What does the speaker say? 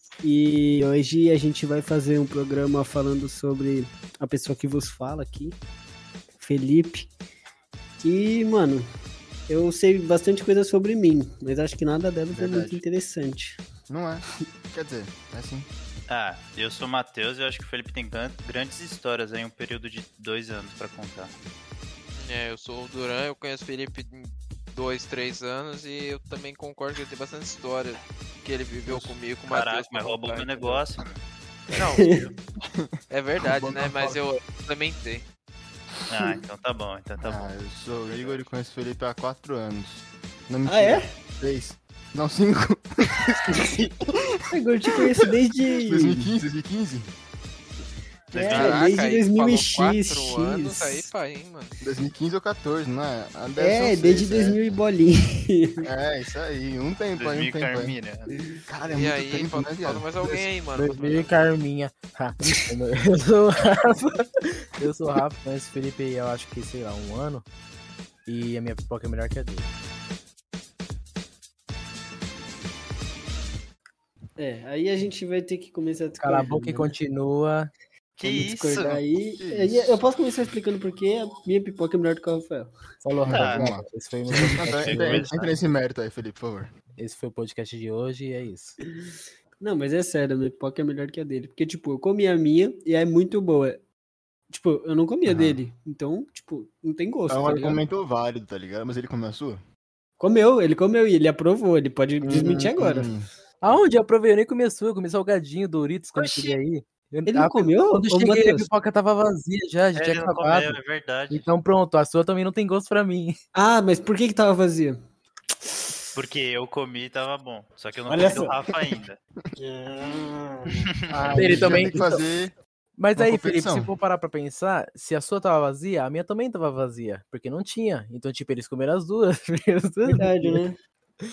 E hoje a gente vai fazer um programa falando sobre a pessoa que vos fala aqui, Felipe. E, mano, eu sei bastante coisa sobre mim, mas acho que nada dela foi Verdade. muito interessante. Não é. Quer dizer, é assim. Ah, eu sou o Matheus e eu acho que o Felipe tem gran- grandes histórias aí, um período de dois anos pra contar. É, eu sou o Duran, eu conheço o Felipe em dois, três anos e eu também concordo que ele tem bastante história que ele viveu comigo, com o Caraca, tá Matheus. pra mas roubou contar, né? meu entendeu? negócio. Não, é verdade, Roubou né? meu Mas eu implementei. Ah, então tá bom, então tá bom. Ah, eu sou o Igor e conheço o Felipe há 4 anos. Não Ah, é? Seis. Não, 5. Agora É eu te conheço desde. 2015, 2015? É, Caraca, desde aí 2000 e falou quatro X, anos X. aí, pai, hein, mano. 2015 ou 14, não é? Ah, deve ser É, um desde seis, 2000 e bolinha. É. é, isso aí. Um tempo aí, 2000 um tempo aí. Carmina. Cara, é e muito aí, tempo, fala, né, viado? fala mais alguém aí, mano. Bebê Carminha. Ah, eu não- eu sou o Rafa. Eu sou o Rafa, conheço o Felipe aí, eu acho que, sei lá, um ano. E a minha pipoca é melhor que a dele. É, aí a gente vai ter que começar a Cala a discordar, boca e né? continua. Que Vamos isso? discordar Aí. Que Aí isso? Eu posso começar explicando por que a minha pipoca é melhor do que o Rafael. Falou, Tá. Rafa. vamos lá. Esse foi, o meu Ah, tá, podcast de entra, hoje. entra nesse mérito aí, Felipe, por favor. Esse foi o podcast de hoje e é isso. Não, mas é sério, a minha pipoca é melhor que a dele. Porque, tipo, eu comi a minha e é muito boa. Tipo, eu não comia Aham. dele. Então, tipo, não tem gosto. é um tá ligado? argumento válido, tá ligado? Mas ele comeu a sua? Comeu, ele comeu e ele aprovou. Ele pode desmentir agora. Hum, Aonde? Eu provei, eu nem comi a sua, eu comi salgadinho, Doritos, quando eu Oxi. cheguei aí. Eu- Ele não a- comeu? Ah, Quando eu Ô, cheguei, a Matheus. pipoca tava vazia já, já É, tinha Ele não acabado. comeu, é verdade. Então pronto, a sua também não tem gosto pra mim. Ah, mas por que que tava vazia? Porque eu comi e tava bom. Só que eu não Olha comi do Rafa ainda. ah, Ele a gente já também- Tem que fazer... Mas Uma aí, Felipe, se competição. for parar pra pensar, se a sua tava vazia, a minha também tava vazia, porque não tinha. Então, tipo, eles comeram as duas. as duas. Verdade, né?